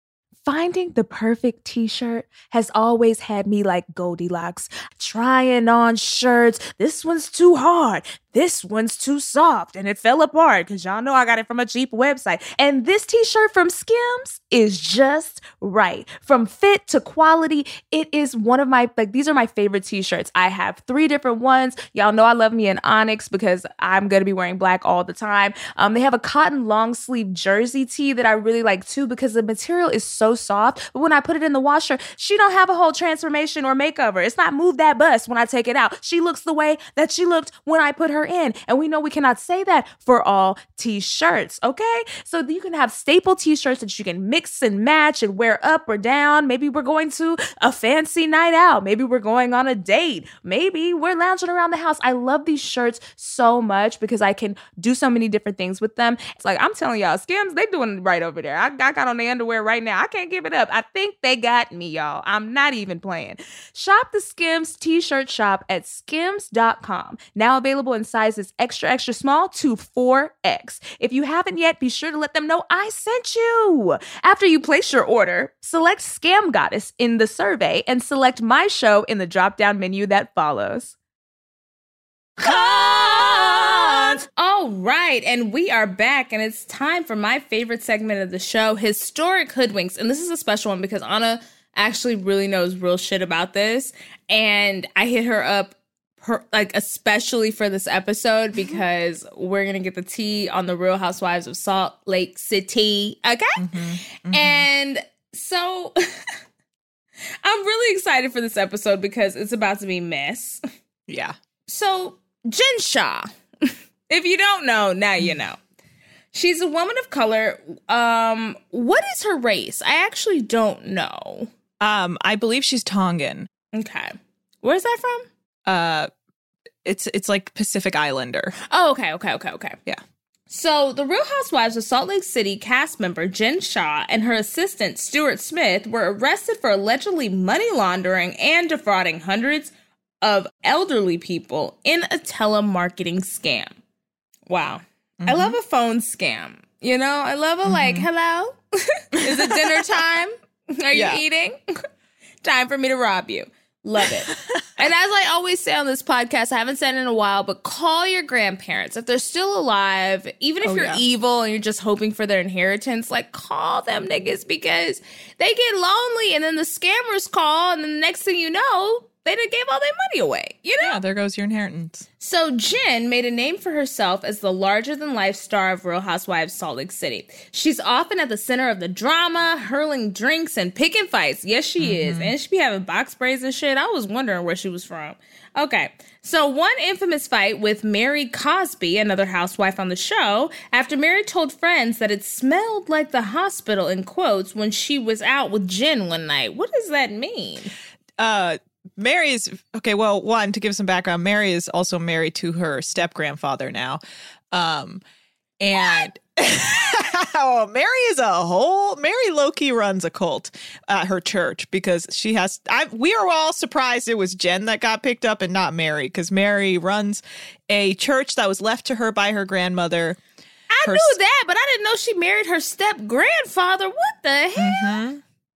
Finding the perfect t shirt has always had me like Goldilocks, trying on shirts. This one's too hard. This one's too soft. And it fell apart because y'all know I got it from a cheap website. And this t shirt from Skims is just right. From fit to quality, it is one of my, like, these are my favorite t shirts. I have three different ones. Y'all know I love me an Onyx because I'm going to be wearing black all the time. Um, they have a cotton long sleeve jersey tee that I really like too because the material is so soft. But when I put it in the washer, she don't have a whole transformation or makeover. It's not move that bust when I take it out. She looks the way that she looked when I put her in. And we know we cannot say that for all t-shirts, okay? So you can have staple t-shirts that you can mix and match and wear up or down. Maybe we're going to a fancy night out. Maybe we're going on a date. Maybe we're lounging around the house. I love these shirts so much because I can do so many different things with them. It's like I'm telling y'all, Skims, they doing it right over there. I, got on the underwear right now. I can't give it up. I think they got me, y'all. I'm not even playing. Shop the Skims t-shirt shop at skims.com. Now available in sizes extra, extra small to 4X. If you haven't yet, be sure to let them know I sent you. After you place your order, select Scam Goddess in the survey and select my show in the drop down menu that follows. All right, and we are back, and it's time for my favorite segment of the show, Historic Hoodwinks. And this is a special one because Anna actually really knows real shit about this. And I hit her up, like, especially for this episode because we're to get the tea on the Real Housewives of Salt Lake City. Okay? And so I'm really excited for this episode because it's about to be mess. Yeah. So, Jen Shah, if you don't know, now you know. She's a woman of color. Um, what is her race? I actually don't know. Um, I believe she's Tongan. Okay. Where's that from? Uh, it's it's like Pacific Islander. Oh, okay, okay, okay, okay. Yeah. So, the Real Housewives of Salt Lake City cast member Jen Shah and her assistant Stuart Smith were arrested for allegedly money laundering and defrauding hundreds of elderly people in a telemarketing scam. Wow. I love a phone scam. You know, I love a like, hello? Is it dinner time? Are you Yeah. eating? time for me to rob you. Love it. and as I always say on this podcast, I haven't said it in a while, but call your grandparents. If they're still alive, even if Oh, you're yeah. evil and you're just hoping for their inheritance, like call them niggas because they get lonely and then the scammers call and then the next thing you know, they done gave all their money away. You know? Yeah, there goes your inheritance. So Jen made a name for herself as the larger than life star of Real Housewives Salt Lake City. She's often at the center of the drama, hurling drinks and picking fights. Yes, she is. And she be having box braids and shit. I was wondering where she was from. Okay. So one infamous fight with Mary Cosby, another housewife on the show, after Mary told friends that it smelled like the hospital in quotes when she was out with Jen one night. What does that mean? Uh, Mary is okay. Well, one to give some background, Mary is also married to her step grandfather now, um, and oh, Mary is a whole. Mary Loki runs a cult at her church because she has. I we are all surprised it was Jen that got picked up and not Mary because Mary runs a church that was left to her by her grandmother. I Her knew that, but I didn't know she married her step grandfather. What the hell?